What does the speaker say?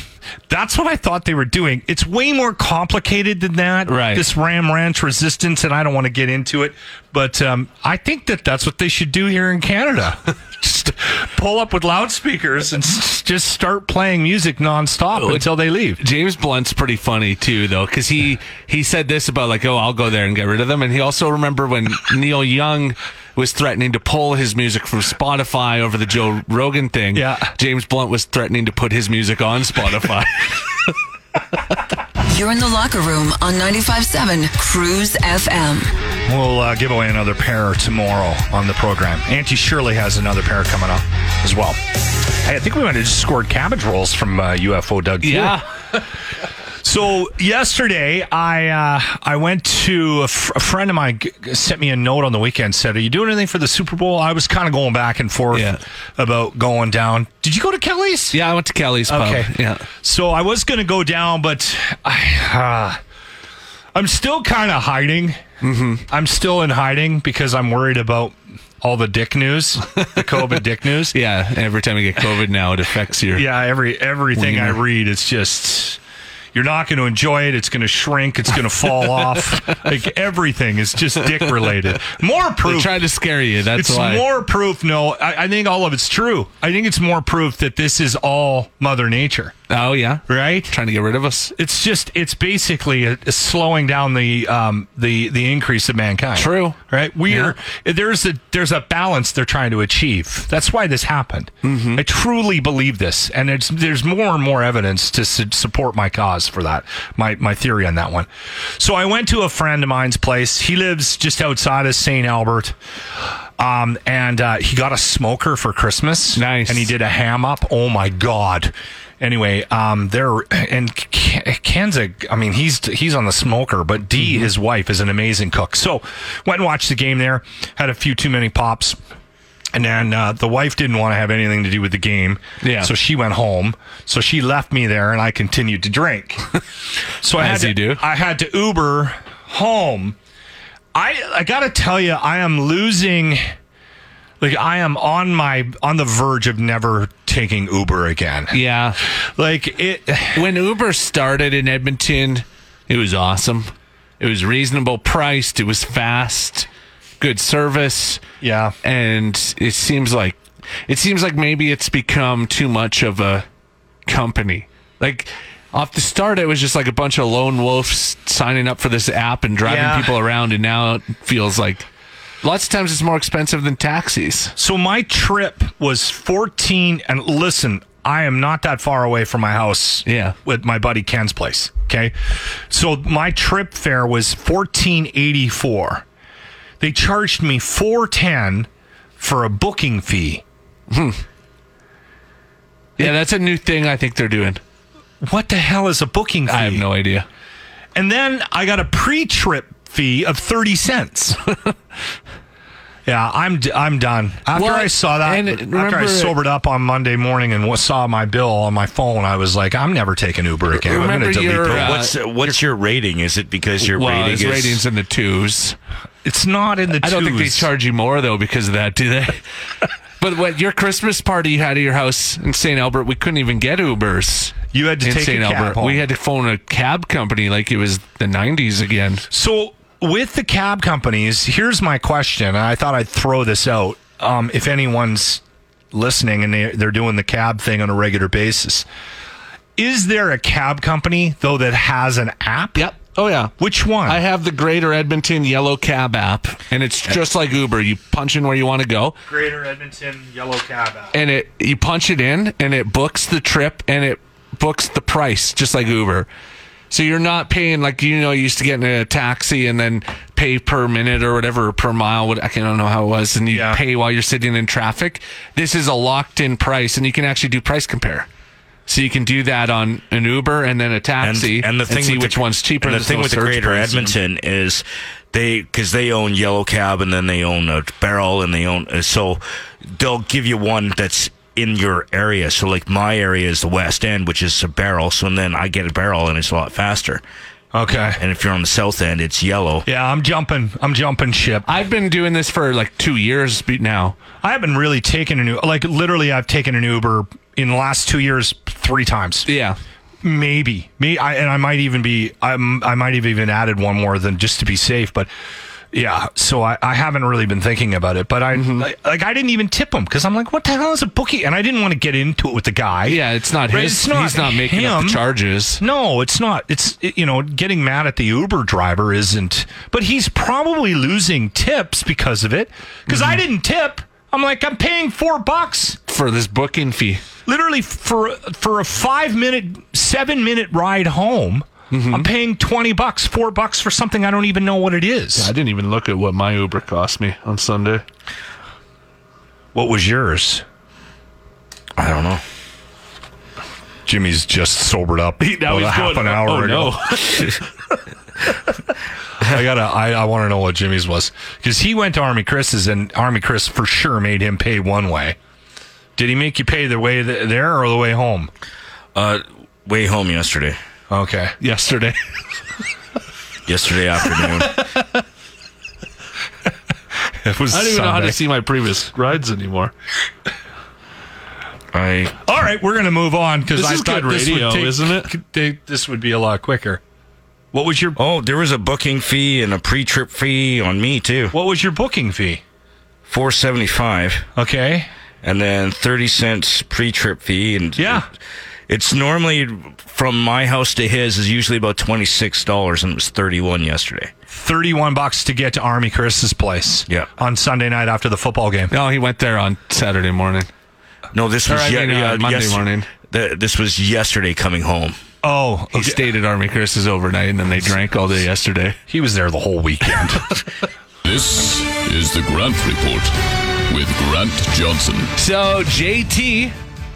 that's what I thought they were doing. It's way more complicated than that. Right. This Ram Ranch resistance, and I don't want to get into it, but um, I think that that's what they should do here in Canada. just pull up with loudspeakers and s- just start playing music nonstop Oh, it- until they leave. James Blunt's pretty funny too, though, because he he said this about like, oh, I'll go there and get rid of them, and he also remember when Neil Young was threatening to pull his music from Spotify over the Joe Rogan thing. Yeah. James Blunt was threatening to put his music on Spotify. You're in the locker room on 95.7 Cruise FM. We'll uh, give away another pair tomorrow on the program. Auntie Shirley has another pair coming up as well. Hey, I think we might have just scored cabbage rolls from uh, UFO Doug. too. So yesterday, I uh, I went to a, fr- a friend of mine g- g- sent me a note on the weekend. Said, "Are you doing anything for the Super Bowl?" I was kind of going back and forth Yeah. about going down. Did you go to Kelly's? yeah. I went to Kelly's pub. Okay. Yeah. So I was going to go down, but I, uh, I'm still kind of hiding. Mm-hmm. I'm still in hiding because I'm worried about all the dick news, the COVID dick news. Yeah. Every time you get COVID now, it affects your. Yeah, every everything I Wiener. read, it's just you're not going to enjoy it. It's going to shrink. It's going to fall off. Like everything is just dick related. More They proof. try to scare you. That's it's why. more proof. No, I, I think all of it's true. I think it's more proof that this is all Mother Nature, oh yeah. right? Trying to get rid of us. It's just it's basically a, a slowing down the um the the increase of mankind. True. Right. We are there's a there's a balance they're trying to achieve. That's why this happened. I truly believe this, and it's there's more and more evidence to su- support my cause for that. My my theory on that one. So I went to a friend of mine's place. He lives just outside of St. Albert. Um, and uh, he got a smoker for Christmas. Nice. And he did a ham up. Oh my god. Anyway, um, there and K- Kenza. I mean, he's he's on the smoker, but Dee, Mm-hmm. his wife, is an amazing cook. So went and watched the game there. Had a few too many pops. And then uh, the wife didn't want to have anything to do with the game. Yeah. So she went home. So she left me there and I continued to drink. so I As had you to, do. I had to Uber home. I I got to tell you I am losing like I am on my on the verge of never taking Uber again. Yeah. Like it When Uber started in Edmonton, it was awesome. It was reasonable priced. It was fast. Good service. yeah. and it seems like it seems like maybe it's become too much of a company. Like off the start, it was just like a bunch of lone wolves signing up for this app and driving Yeah. people around, and now it feels like lots of times it's more expensive than taxis. So my trip was 14 and listen, I am not that far away from my house Yeah. with my buddy Ken's place. Okay. So my trip fare was 1484. They charged me 410 for a booking fee. Yeah, that's a new thing I think they're doing. What the hell is a booking fee? I have no idea. And then I got a pre-trip fee of 30 cents. yeah, I'm d- I'm done. After Well, I saw that, and after I remember- sobered up on Monday morning and wa- saw my bill on my phone, I was like, I'm never taking Uber again. I'm going Remember to delete your, the uh, what's what's your rating? Is it because your well, rating his is ratings in the twos. It's not in the I don't think they twos. charge you more though because of that, do they? but what your Christmas party you had at your house in St. Albert, we couldn't even get Ubers. You had to in take a St. cab Albert. home. We had to phone a cab company like it was the '90s again. So with the cab companies, here's my question. and I thought I'd throw this out. Um, if anyone's listening and they, they're doing the cab thing on a regular basis, is there a cab company though that has an app? Yep. Oh yeah. Which one? I have the Greater Edmonton Yellow Cab app, and it's just like Uber. You punch in where you want to go, Greater Edmonton Yellow Cab app. and it you punch it in, and it books the trip, and it books the price, just like Uber. So you're not paying like you know you used to get in a taxi and then pay per minute or whatever or per mile. What I can- I don't know how it was, and you Yeah. pay while you're sitting in traffic. This is a locked in price, and you can actually do price compare. So you can do that on an Uber and then a and, taxi, and the thing see with which the, one's cheaper. And the there's thing no with the search Greater price. Edmonton is they because they own Yellow Cab and then they own a barrel and they own uh, so they'll give you one that's in your area. So like my area is the West End, which is a barrel. So then I get a barrel and it's a lot faster. Okay. And if you're on the South End, it's Yellow. Yeah, I'm jumping. I'm jumping ship. I've been doing this for like two years be- now. I haven't really taken an Uber. Like literally, I've taken an Uber in the last two years three times. Yeah. maybe me I, and i might even be I'm, i might have even added one more than just to be safe but yeah so i, I haven't really been thinking about it but i Mm-hmm. like, like i didn't even tip him because i'm like what the hell is a bookie and i didn't want to get into it with the guy Yeah, it's not Right, his. it's not he's not making up him. the charges. no it's not it's it- you know getting mad at the uber driver isn't but he's probably losing tips because of it because Mm-hmm. i didn't tip i'm like i'm paying four bucks For this booking fee. literally for for a five minute, seven minute ride home. I'm paying twenty bucks, four bucks for something I don't even know what it is. I didn't even look at what my Uber cost me on Sunday. What was yours? I don't know. Jimmy's just sobered up. about a half an Oh, hour ago. I gotta. I, I want to know what Jimmy's was because he went to Army Chris's and Army Chris for sure made him pay one way. Did he make you pay the way th- there or the way home? Uh, way home yesterday. Okay. Yesterday. Yesterday afternoon. It was I don't even know how Sunday. to see my previous rides anymore. I All right, we're gonna move on because This I is thought good this radio, would take, isn't it? could take- This would be a lot quicker. What was your oh, there was a booking fee and a pre-trip fee on me too. What was your booking fee? Four seventy-five. Okay. and then 30 cents pre-trip fee and Yeah. it's normally from my house to his is usually about $26 and it was 31 yesterday 31 bucks to get to Army Chris's place. Yeah. On Sunday night after the football game. No, he went there on Saturday morning. no this was Or, I ye- mean, uh, yeah, Monday morning. th- this was yesterday coming home Oh, He stayed at Army Chris's overnight and then they drank all day yesterday. He was there the whole weekend. This is the Grant Report with Grant Johnson. So JT,